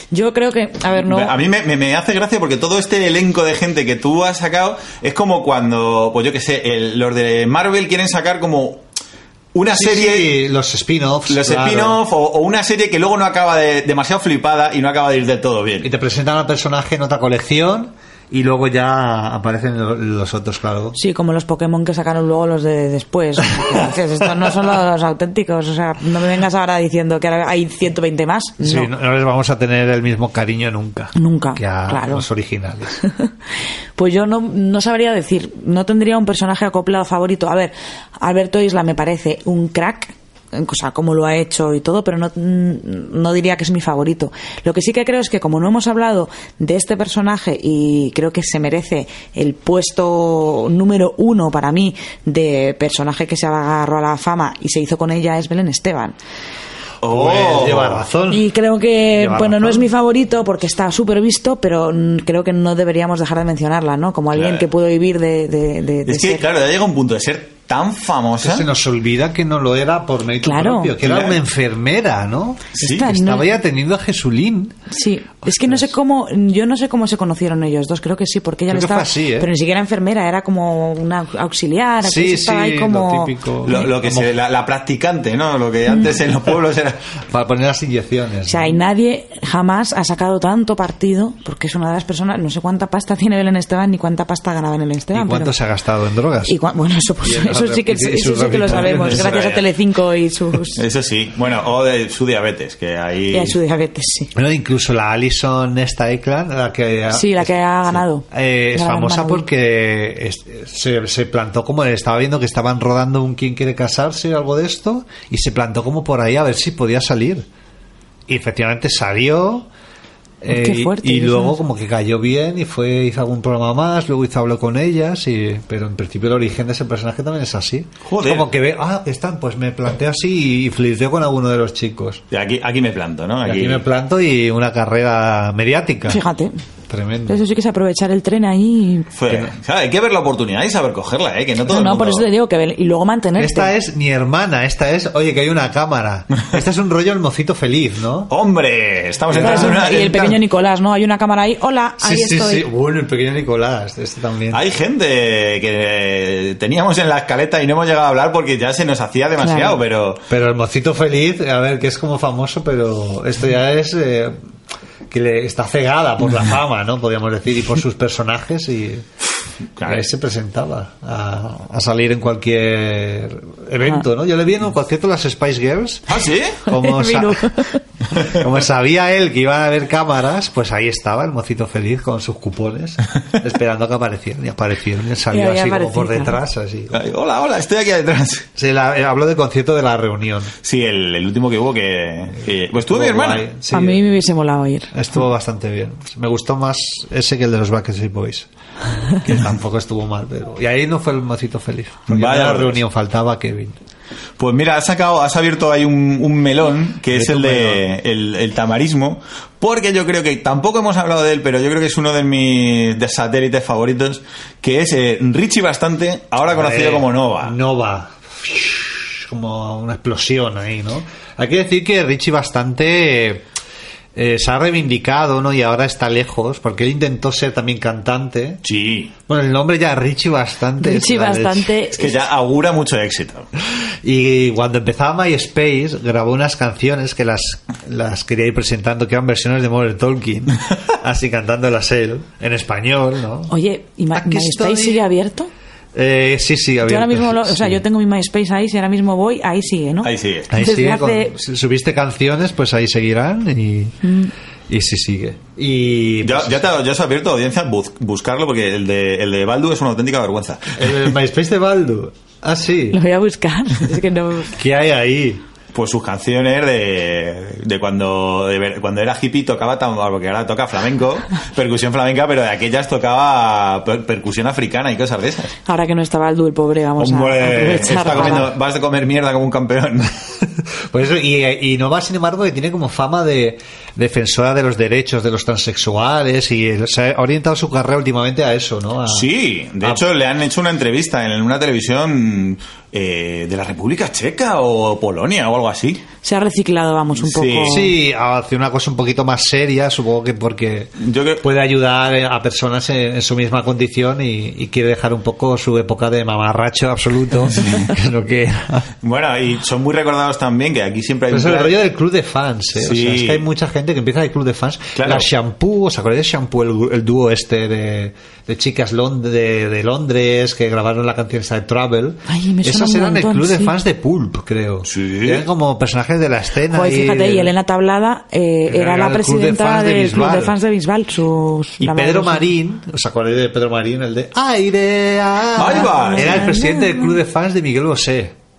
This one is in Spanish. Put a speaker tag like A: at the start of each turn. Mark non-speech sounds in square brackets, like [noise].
A: yo creo que... A ver, no...
B: A mí me, me- me hace gracia porque todo este elenco de gente que tú has sacado es como cuando, pues yo que sé, el- los de Marvel quieren sacar como una
C: Sí,
B: serie
C: sí, los spin-offs.
B: los
C: claro.
B: spin-off o, o una serie que luego no acaba de, demasiado flipada y no acaba de ir del todo
C: Y
B: bien.
C: te presentan al personaje en otra colección y luego ya aparecen lo- los otros, claro.
A: Sí, como los Pokémon que sacaron luego los
C: [laughs]
A: de después. Dices, Estos no son los auténticos. O sea, no me vengas ahora diciendo que ahora hay 120 más. No.
C: Sí, no. no les vamos a tener el mismo cariño nunca.
A: Nunca,
C: Que a
A: claro.
C: los originales.
A: [laughs] Pues yo no, no sabría decir, no tendría un personaje acoplado favorito. A ver, Alberto Isla me parece un crack, o sea, como lo ha hecho y todo, pero no, mm, no diría que es mi favorito. Lo que sí que creo es que como no hemos hablado de este personaje y creo que se merece el puesto número uno para mí de personaje que se agarró a la fama y se hizo con ella es Belén Esteban.
B: Oh.
C: Pues lleva razón.
A: Y creo que,
C: Lleva
A: bueno, no
C: razón.
A: es mi favorito porque está súper visto, pero mm, creo que no deberíamos dejar de mencionarla, ¿no? Como alguien
B: Claro.
A: que pudo vivir de, de, de- de
B: Es que,
A: ser-
B: claro, ya llega un punto de ser tan
C: Que
B: famosa.
C: Se nos olvida que no lo era por mérito
A: Claro.
C: propio, que era
B: Claro.
C: una enfermera, ¿no?
B: Sí,
A: Esta no-
C: Estaba ya teniendo a Jesulín.
A: Sí, es que no sé cómo, yo no sé cómo se conocieron ellos dos, creo que sí, porque ella
C: Creo
A: le
C: que fue
A: estaba,
C: así, ¿eh?
A: pero ni siquiera enfermera, era como una auxiliar,
C: Sí,
A: aquello
C: sí,
A: estaba ahí como...
C: lo típico.
B: Lo, lo que
C: Como Mm.
B: se- la, la practicante, ¿no? Lo que antes en los pueblos era.
C: Para poner las inyecciones.
A: O sea, y
C: ¿no?
A: nadie jamás ha sacado tanto partido, porque es una de las personas, no sé cuánta pasta tiene Belén Esteban ni cuánta pasta ganaba en Belén Esteban.
C: ¿Y cuánto
A: pero-
C: se ha gastado en drogas?
A: Y cua- bueno, eso, pues,
C: Y en
A: eso sí que,
C: los- y
A: eso
C: sus
A: sí que lo sabemos,
C: revitales.
A: gracias a Telecinco
C: [laughs]
A: y sus...
B: Eso sí. Bueno, o de su diabetes, que ahí.
A: Y a su diabetes, sí.
C: Bueno, incluso la Alison esta Ekland, la que ha-
A: Sí, la que ha
C: Ah, sí.
A: ganado.
C: Eh, es
A: La
C: famosa
A: ganadora.
C: porque es- se, se plantó como estaba viendo que estaban rodando un quién quiere casarse o algo de esto y se plantó como por ahí a ver si podía salir. Y efectivamente salió. eh,
A: Pues Qué
C: y-
A: fuerte,
C: y
A: eso
C: luego
A: es.
C: como que cayó bien y fue hizo algún programa más, luego hizo habló con ellas, y, pero en principio el origen de ese personaje también es así.
B: Joder.
C: Como que ve, ah, están, pues me planteo así y, y flirteo con alguno de los chicos.
B: Aquí, aquí me planto, ¿no?
C: Y Aquí me planto y una carrera mediática.
A: Fíjate. Pues
C: Tremendo.
A: Eso sí que es aprovechar el tren ahí.
B: Fue- ¿sabes? Hay que ver la oportunidad y saber cogerla, ¿eh? Que no todo
A: No,
B: el
A: no, por
B: mundo-
A: eso te digo que Bel- y luego mantenerte.
C: Esta es mi hermana, esta es, oye, que hay una
A: [laughs]
C: cámara. Este es un rollo el mocito feliz, ¿no?
B: ¡Hombre! Estamos
A: Esta es
B: entrando en
A: una-
B: una...
A: y el pequeño Nicolás, ¿no? Hay una cámara ahí. Hola, ahí
C: sí,
A: estoy.
C: sí, sí. Bueno, el pequeño Nicolás, este también.
B: Hay gente que eh, teníamos en la escaleta y no hemos llegado a hablar porque ya se nos hacía demasiado,
A: Claro.
B: pero...
C: Pero el mocito feliz, a ver, que es como famoso, pero esto ya es eh, que le está cegada
A: [laughs]
C: por la fama, ¿no? Podríamos decir, y por sus personajes y...
B: Claro.
C: Ahí se presentaba a, a salir en cualquier evento, ¿no? Yo le vi en un concierto de las Spice Girls.
B: ¿Ah,
A: [laughs]
B: sí?
C: Como, sa-
A: Minu.
C: [laughs] como sabía él que iban a haber cámaras, pues ahí estaba el mocito feliz con sus
A: [laughs]
C: cupones, esperando a que aparecieran. Y aparecieron, y
A: Y
C: salió
A: había
C: así como por
A: aparecido.
C: detrás. así.
B: Ay, hola, hola, estoy aquí detrás.
C: Se la- eh, habló del concierto de la reunión.
B: Sí, el, el último que hubo que... que- Pues tú, mi
C: Estuvo
B: hermana.
C: guay, sí. eh.
A: A mí me hubiese molado ir.
C: Estuvo bastante bien. Me gustó más ese que el de los Backstreet Boys. Que tampoco estuvo mal, pero... Y ahí no fue el mocito feliz. Porque
B: Vaya
C: en la
B: verdad.
C: reunión faltaba Kevin.
B: Pues mira, has sacado, has abierto ahí un, un melón, que es el de el, el tamarismo, porque yo creo que tampoco hemos hablado de él, pero yo creo que es uno de mis de satélites favoritos, que es eh, Richie Bastante, ahora conocido
C: Eh,
B: como Nova.
C: Nova. Como una explosión ahí, ¿no? Hay que decir que Richie bastante eh, se ha reivindicado, ¿no? Y ahora está lejos, porque él intentó ser también cantante.
B: Sí.
C: Bueno, el nombre ya Richie bastante. es
A: Richie
C: la leche.
A: bastante.
B: Es que ya augura mucho éxito.
C: Y cuando empezaba MySpace, grabó unas canciones que las, las quería ir presentando, que eran versiones de
B: [laughs]
C: Mother Tolkien, así cantándolas él, en español, ¿no?
A: Oye, ¿y Ma-
C: Aquí
A: MySpace
C: estoy.
A: sigue abierto?
C: Eh, sí, sí,
A: Yo
C: abierto,
A: ahora mismo, lo- o
C: sí,
A: sea,
C: sí.
A: yo tengo mi MySpace ahí, si ahora mismo voy, ahí sigue, ¿no?
B: Ahí sigue.
C: Ahí
A: Desde
C: sigue
A: hace-
C: con- si subiste canciones, pues ahí seguirán y,
A: Mm.
C: y sí sigue. Y
B: Ya,
C: pues,
B: ya, te, ya os advierto, audiencia, bus- buscarlo porque el de, el de Baldu es una auténtica vergüenza.
C: el MySpace de Baldu. Ah, sí.
A: Lo voy a buscar. [laughs] Es que no.
C: ¿Qué hay ahí?
B: Pues sus canciones de, de cuando de ver- cuando era hippie tocaba tambor, porque ahora toca
C: [laughs]
B: flamenco, percusión flamenca, pero de aquellas tocaba per- percusión africana y cosas de esas.
A: Ahora que no estaba el el pobre,
C: Pues
A: vamos a- a
B: Hombre,
A: aprovechar.
B: está
A: para-
B: comiendo, vas a comer mierda como un campeón.
C: Por eso, y, y Nova, sin embargo, que tiene como fama de defensora de los derechos de los transexuales y se ha orientado su carrera últimamente a eso, ¿no? A-
B: Sí, de
C: Ah.
B: hecho le han hecho una entrevista en una televisión eh, de la República Checa o Polonia o algo así.
A: Se ha reciclado, vamos, un
B: Sí.
A: poco.
C: Sí, hacia una cosa un poquito más seria, supongo que porque
B: Yo creo-
C: puede ayudar a personas en, en su misma condición y, y quiere dejar un poco su época de mamarracho
A: [laughs]
C: absoluto, que es lo que era.
B: Bueno, y son muy recordados también que aquí siempre hay
C: Pero es
B: un
C: el
B: plan-
C: rollo del club de fans, ¿eh? O
B: Sí.
C: sea, es que hay mucha gente que empieza el club de fans.
B: Claro.
C: La Shampoo, ¿os acordáis de Shampoo, el, gru- el dúo este de, de chicas Lond- de, de Londres que grabaron la canción esta de Travel?
A: Ay, me suena
C: Esas
A: un
C: eran
A: montón,
C: el club de
A: sí.
C: fans de Pulp, creo.
B: Sí.
C: Eran como personajes de la escena.
A: Joder,
C: ahí
A: fíjate, y
C: del-
A: Elena Tablada eh,
C: Era
A: era la
C: el club de
A: presidenta
C: fans de
A: del Club de
C: Bisbal.
A: Fans de Bisbal. Sus,
C: Y
A: la
C: Pedro
A: madre-
C: Marín, ¿os acordáis de Pedro Marín? El de Aire. ah,
B: Ahí va.
C: Era el presidente del club de fans de Miguel Bosé.